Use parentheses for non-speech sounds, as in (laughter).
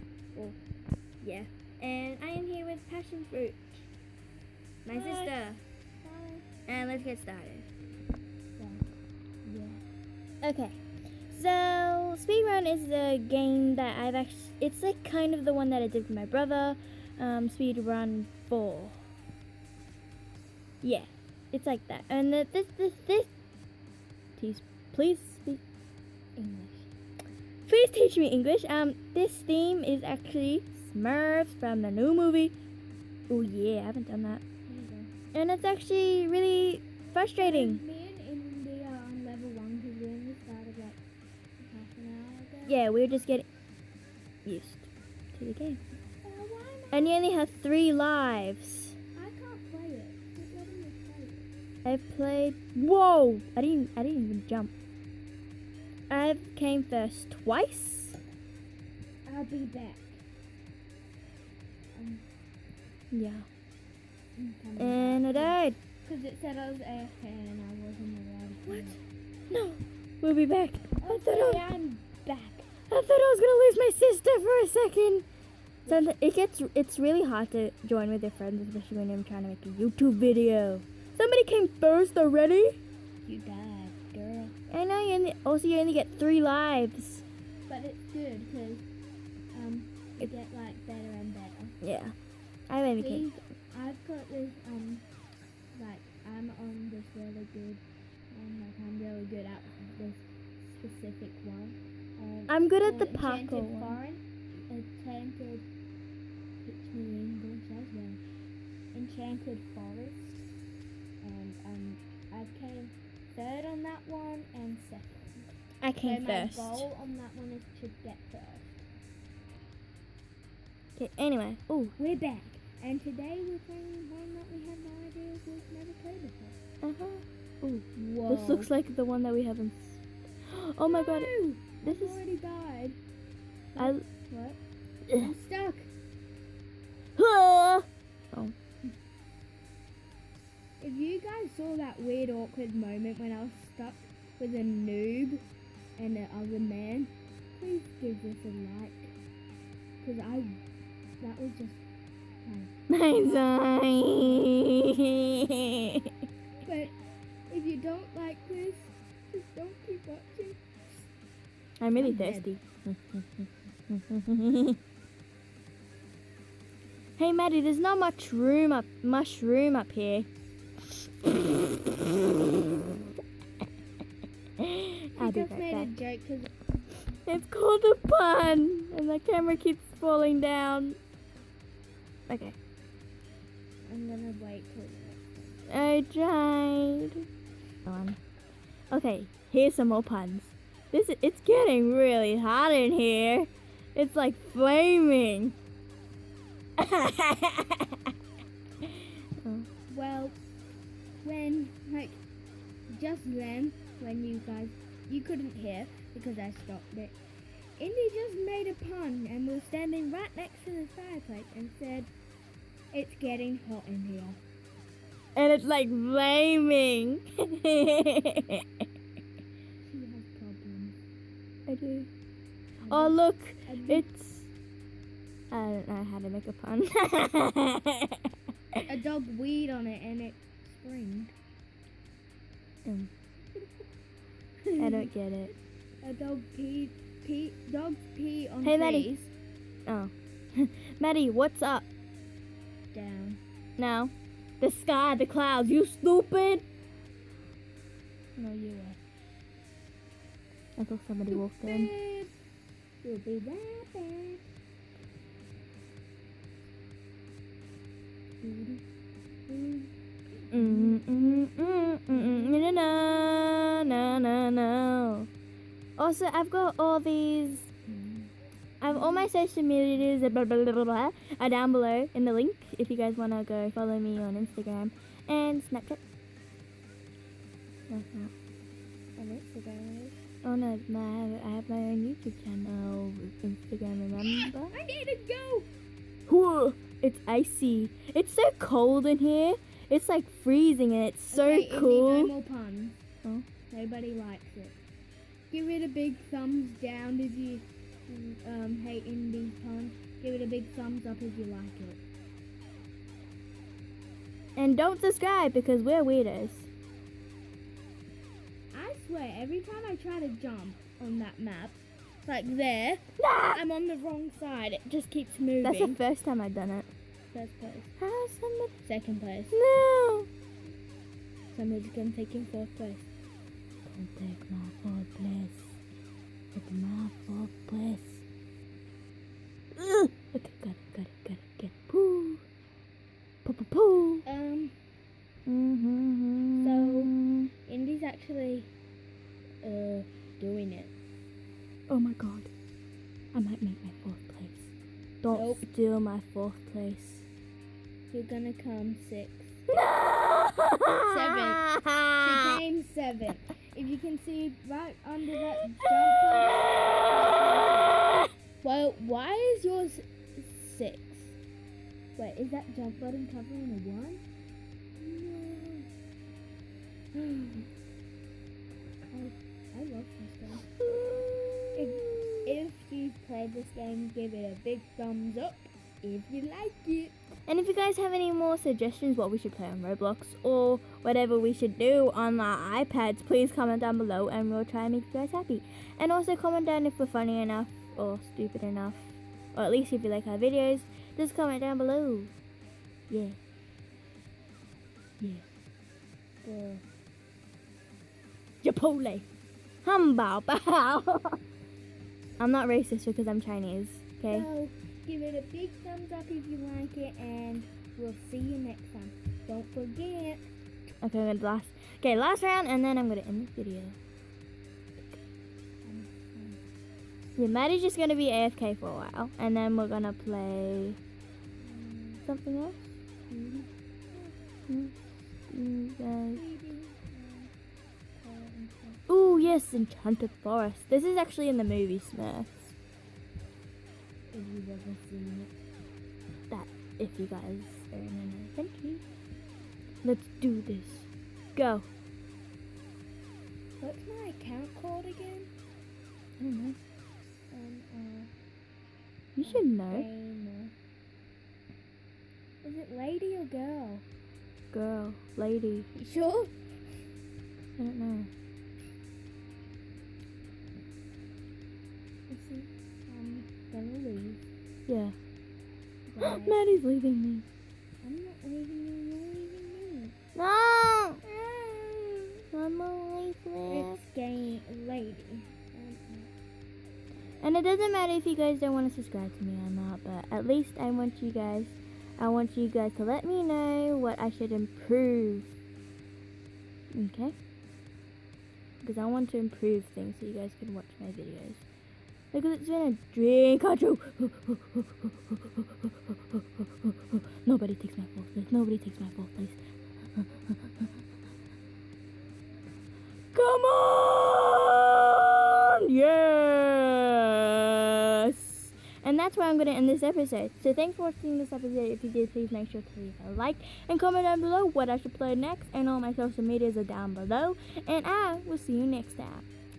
Oh, yeah. And I am here with Passion Fruit, my Hi. sister. Hi. And let's get started. Yeah. Okay, so speedrun is the game that I've actually, it's like kind of the one that I did with my brother, um, Speedrun 4. Yeah, it's like that. And the, this, this, this, please, please speak English. Please teach me English. Um, this theme is actually Smurfs from the new movie. Oh yeah, I haven't done that. And it's actually really frustrating. Me and are on level one because we only started like half an hour ago. Yeah, we're just getting used to the game. Uh, why am I? And you only have three lives. I can't play it. Quit letting me play it. I've played. Whoa! I didn't. I didn't even jump. I came first twice. I'll be back. Um, Yeah. And I died. Because it said I was AFK and I wasn't allowed. What? No. We'll be back. I thought I, Okay, I'm back. I thought I was gonna lose my sister for a second. So it gets. It's really hard to join with your friends, especially when I'm trying to make a YouTube video. Somebody came first already. You died, I know you only, also you only get three lives. But it's good because um, you get like better and better. Yeah. I maybe can. I've got this um, like I'm on this really good, um, like I'm really good at this specific one. Um, I'm good at the parkour Enchanted one. Foreign, Enchanted, teach me English as well. Enchanted Forest, and um, I came third on that one and second. I came so my goal on that one is to get first. Okay, anyway. Oh, We're back, and today we're playing one that we have no idea we've never played before. uh-huh. Ooh, Whoa. this looks like the one that we haven't. (gasps) Oh my god, No! this I've is. already died. I. What? I'm stuck. Ah! If you guys saw that weird, awkward moment when I was stuck with a noob and the other man, please give this a like. Because I. That was just. Sorry. But if you don't like this, just don't keep watching. I'm really I'm thirsty. (laughs) hey, Maddie, there's not much room up, mushroom up here. I just made a joke because It's called a pun, and the camera keeps falling down. Okay, I'm gonna wait till the next I tried. On. Okay, here's some more puns. This is, it's getting really hot in here. It's like flaming. (laughs) Well, when like just then, when you guys you couldn't hear because I stopped it. Indy just made a pun and was standing right next to the fireplace and said, "It's getting hot in here." and it's like flaming. (laughs) She has problems. I do. Oh look, it's. I don't know how to make a pun. (laughs) a dog weed on it and it screamed. Um, (laughs) I don't get it. A dog pee pee dog pee on Hey, Maddie. Oh, (laughs) Maddie, what's up Down. now? The sky, the clouds. You stupid! No, you are. I thought somebody walked in. You'll be right back. Mm, mm, mm, mm, mm, no, no, no, no, no. Also, I've got all these. I have all my social medias blah, blah, blah, blah, blah, are down below in the link if you guys want to go follow me on Instagram and Snapchat. That's not. On Instagram. Oh no, have, I have my own YouTube channel with Instagram, remember? (gasps) I need to go. Whoa, it's icy. It's so cold in here. It's like freezing and it's so Okay, cool. no more puns. Oh. Nobody likes it. give it a big thumbs down if you um, hate Indie's puns. Give it a big thumbs up if you like it. And don't subscribe because we're weirdos. I swear, every time I try to jump on that map, like there, Nah! I'm on the wrong side. It just keeps moving. That's the first time I've done it. First place. How somebody... Second place. No! Somebody's gonna take in fourth place. Don't take my fourth place. Take my fourth place. Ugh. Okay, got it, got it, got it, got it. Poo. Poo, poo, poo. Um, Mm-hmm. So- Indy's actually uh doing it. Oh my god. I might make my fourth place. Don't Nope. steal my fourth place. You're gonna come sixth. No! Seventh. She (laughs) came seventh. If you can see right under that jump button. Well, why is yours six? Wait, is that jump button covering a one? No. (gasps) I, I love this game. If, if you've played this game, give it a big thumbs up if you like it. And if you guys have any more suggestions what we should play on Roblox or whatever we should do on our iPads, please comment down below and we'll try and make you guys happy. And also comment down if we're funny enough or stupid enough. Or at least if you like our videos, just comment down below. Yeah. Yeah. Yeah. Chipotle. Hambao bao. (laughs) I'm not racist because I'm Chinese, okay? So, give it a big thumbs up if you like it, and we'll see you next time. Don't forget. Okay, I'm gonna last. Okay, last round, and then I'm gonna end this video. Yeah, Maddie's just gonna be AFK for a while, and then we're gonna play something else. maybe, mm, guys. maybe, and so- Ooh, yes, Enchanted Forest. This is actually in the movie Smurfs. If you've ever seen it. That, if you guys are in an adventure. Let's do this. Go. What's my account called again? I don't know. Um, uh, You should know. Gamer. Is it lady or girl? Girl, lady. You sure? I don't know. Yeah. Bye. (gasps) Maddie's leaving me. I'm not leaving you, you're leaving me. No! I'm only It's gay lady. Um, And it doesn't matter if you guys don't want to subscribe to me or not, but at least I want you guys, I want you guys to let me know what I should improve. Okay? Because I want to improve things so you guys can watch my videos. It's been a. Nobody takes my fourth place. Nobody takes my fourth place. Come on! Yes! And that's where I'm going to end this episode. So thanks for watching this episode. If you did, please make sure to leave a like and comment down below what I should play next. And all my social medias are down below. And I will see you next time.